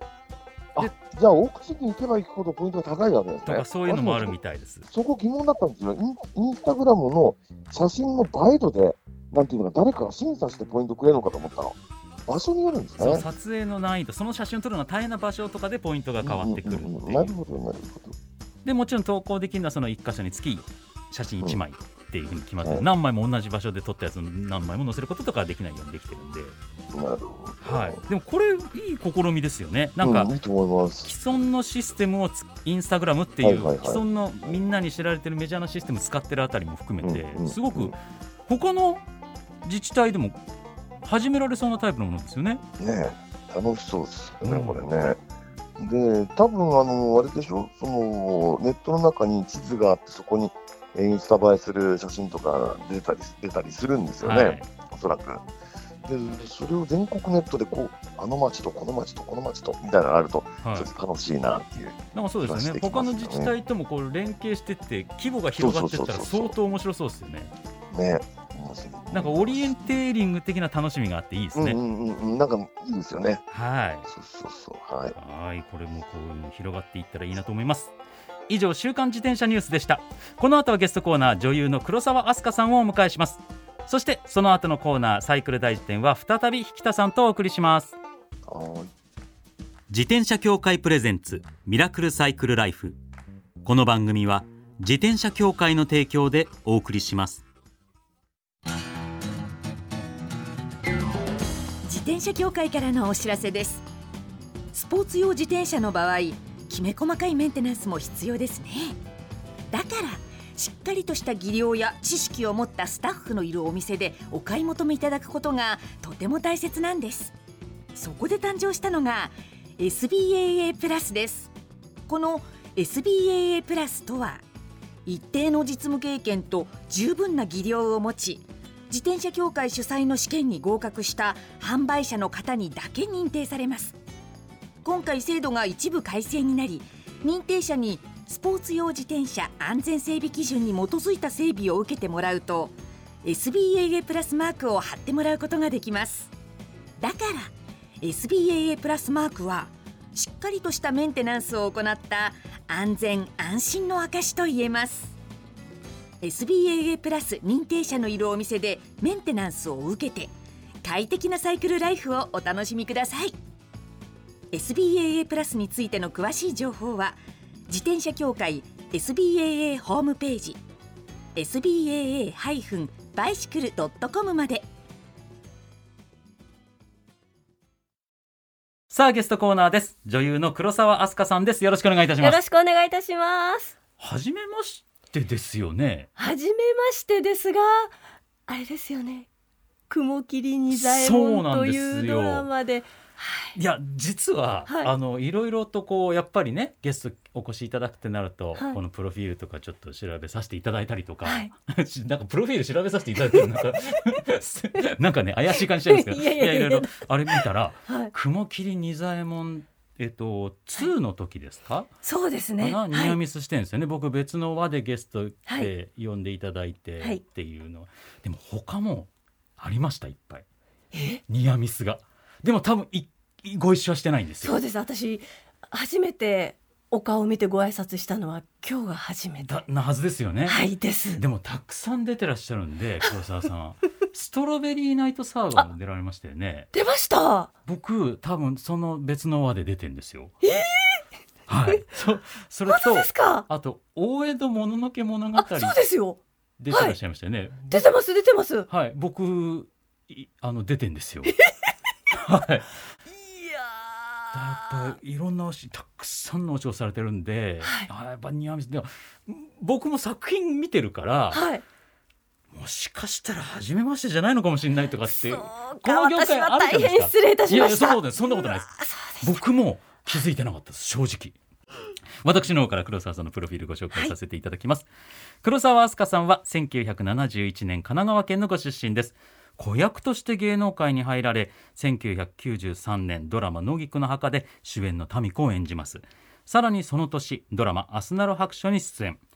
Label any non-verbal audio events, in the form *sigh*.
あでじゃあ奥地に行けば行くほどポイントが高いわけですとねかそういうのもあるみたいですそこ疑問だったんですよインインスタグラムの写真の映え度でなんていうのか誰かが審査してポイントくれるのかと思ったの場所によるんですそうね撮影の難易度その写真を撮るのが大変な場所とかでポイントが変わってくるっていううんうんうんなるほどなるほどでもちろん投稿できるのはその1箇所につき写真1枚っていうふうに決まってる、うん何枚も同じ場所で撮ったやつを何枚も載せることとかはできないようにできてるんで、なるほどはい、でもこれいい試みですよねなんかういいと思います既存のシステムをつインスタグラムっていう、はいはいはい既存のみんなに知られてるメジャーなシステム使ってるあたりも含めて、うんうんうんすごく他の自治体でも始められそうなタイプのものですよね。ねえ楽しそうですよね、うんこれね。で、多分あの、あれでしょ、そのネットの中に地図があって、そこにえーインスタ映えする写真とか出たり出たりするんですよね、はいおそらく。で、それを全国ネットでこう、あの町とこの町とこの町とみたいなのがあると、はいちょっと楽しいなっていう。なんかそうですよね出してき他ますのよね自治体ともこう連携してって規模が広がってったらそうそうそうそう相当面白そうですよねね面白いなんかオリエンテーリング的な楽しみがあっていいですうんね、うんうんうん、なんかいいですよね。はいそうそうそう、はい。はいこれもこういうの広がっていったらいいなと思います以上週刊自転車ニュースでしたこの後はゲストコーナー女優の黒澤飛鳥さんをお迎えしますそしてその後のコーナーサイクル大辞典は再び引田さんとお送りしますはい自転車協会プレゼンツミラクルサイクルライフこの番組は自転車協会の提供でお送りします自転車協会からのお知らせですスポーツ用自転車の場合きめ細かいメンテナンスも必要ですねだからしっかりとした技量や知識を持ったスタッフのいるお店でお買い求めいただくことがとても大切なんですそこで誕生したのが SBAA プラスですこの SBAA プラスとは一定の実務経験と十分な技量を持ち自転車協会主催の試験に合格した販売者の方にだけ認定されます今回制度が一部改正になり認定者にスポーツ用自転車安全整備基準に基づいた整備を受けてもらうと SBAA プラスマークを貼ってもらうことができますだから SBAA プラスマークはしっかりとしたメンテナンスを行った安全安心の証と言えます SBAA プラス認定者のいるお店でメンテナンスを受けて快適なサイクルライフをお楽しみください SBAA プラスについての詳しい情報は自転車協会 SBAA ホームページ SBAA-bicycle.com までさあゲストコーナーです女優の黒澤飛鳥さんですよろしくお願いいたしよまろすしくお願いいたします。はじめましてですよねはじめましてですが、あれですよね。雲霧仁左衛門というドラマで、いや実は、はいあのいろいろとこうやっぱりねゲストお越しいただくってなると、はいこのプロフィールとかちょっと調べさせていただいたりとか、はい *laughs* なんかプロフィール調べさせていただいてるなんか *laughs* なんかね怪しい感じなんですけどいやいやいやいやろろあれ見たらはい、雲霧仁左衛門えっと2の時ですか、そうですかね。なはニアい、ミスしてるんですよね、僕別の輪でゲストはで呼んでいただいてはいっていうのは、でも他もありましたいっぱいニアミスがでも多分いご一緒はしてないんですそようです。私初めてお顔を見てご挨拶したのは今日が初めてだなはずですよね、はいですでもたくさん出てらっしゃるん *laughs* で黒沢さんストロベリーナイトサーガーも出られましたよね出ました僕多分その別の輪で出てんですよえはいそそれとですかあと大江戸もののけ物語あそうですよ出てらっしゃいましたよね出てます出てますいやはい、僕いあの出てんですよはいだやっぱいろんなおししたくさんのお仕事されてるんで、あやっぱ庭見でも僕も作品見てるから、ーはいもしかしたら初めましてじゃないのかもしれないとかってそうこかの業界私はあるじゃ大ないです変か失礼いたしましたいやいやそうですそんなことないですうわそうです僕も気づいてなかったです正直私の方から黒沢さんのプロフィールご紹介させていただきます、黒沢飛鳥さんは1971年神奈川県のご出身です子役として芸能界に入られ1993年ドラマ「野菊の墓」で主演の民子を演じますさらにその年ドラマ「アスナル白書」に出演